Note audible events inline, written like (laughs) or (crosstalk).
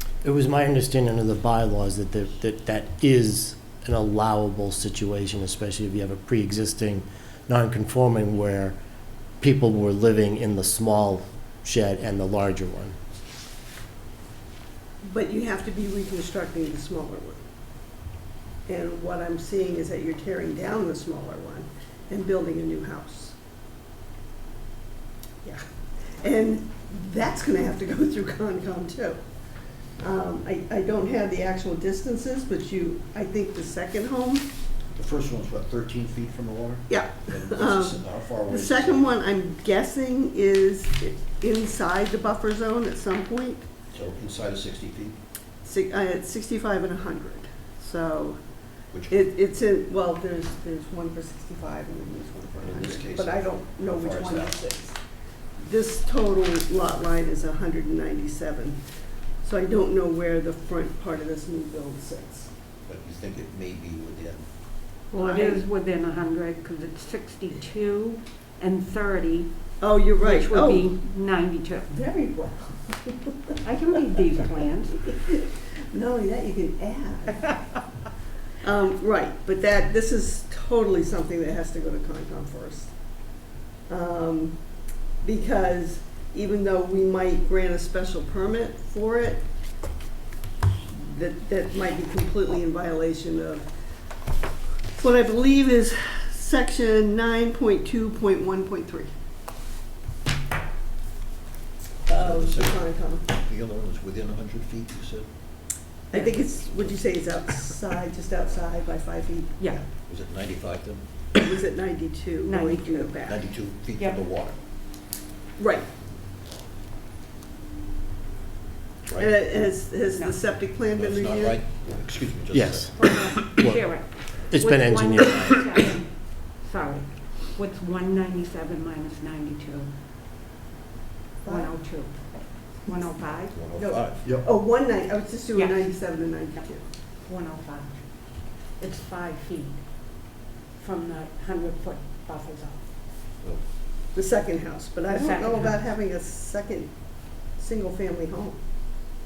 It was my understanding of the bylaws that, the- that that is an allowable situation, especially if you have a pre-existing non-conforming where people were living in the small shed and the larger one. But you have to be reconstructing the smaller one. And what I'm seeing is that you're tearing down the smaller one and building a new house. Yeah, and that's gonna have to go (laughs) through Concom too. Um, I, I don't have the actual distances, but you, I think the second home, The first one's what, 13 feet from the water? yeah. And this is- How far away? Um, The is it? second one, I'm guessing, is inside the buffer zone at some point. So inside of 60 feet, Six, uh, it's sixty-five and a hundred, so which, it, it's in, well, there's, there's one for sixty-five and then there's one for a In this case, hundred, but I don't know how far which is one that? this is. This total lot line is hundred and ninety-seven, so I don't know where the front part of this new build sits. but you think it may be within. Well, it is within a hundred, because it's sixty-two and thirty, Oh, you're right, which would oh, be ninety-two. very well, I can read these plans. not only that, you can add. Um, right, but that, this is totally something that has to go to Concom first. um, because even though we might grant a special permit for it, that, that might be completely in violation of what I believe is section nine point two point one point three. Of the Concom. The other one is within 100 feet, you said? I think it's, would you say it's outside, just outside by five feet? Yeah, Was it 95 then? It was at ninety-two, going to the back. 92 feet Yep. from the water, Right, right? and it- Uh, has, has No. the septic plan No, been it's reviewed? not right? Excuse me, just a second. Yes, share it. it's been What's one engineered. 97? Sorry, what's one ninety-seven minus ninety-two? One oh two. One oh five? 105. Oh, one night, I was just doing Yeah. ninety-seven and ninety-two. One oh five. It's five feet from the hundred-foot buffer zone. Well, The second house, but I The don't second know about house. having a second, single-family home.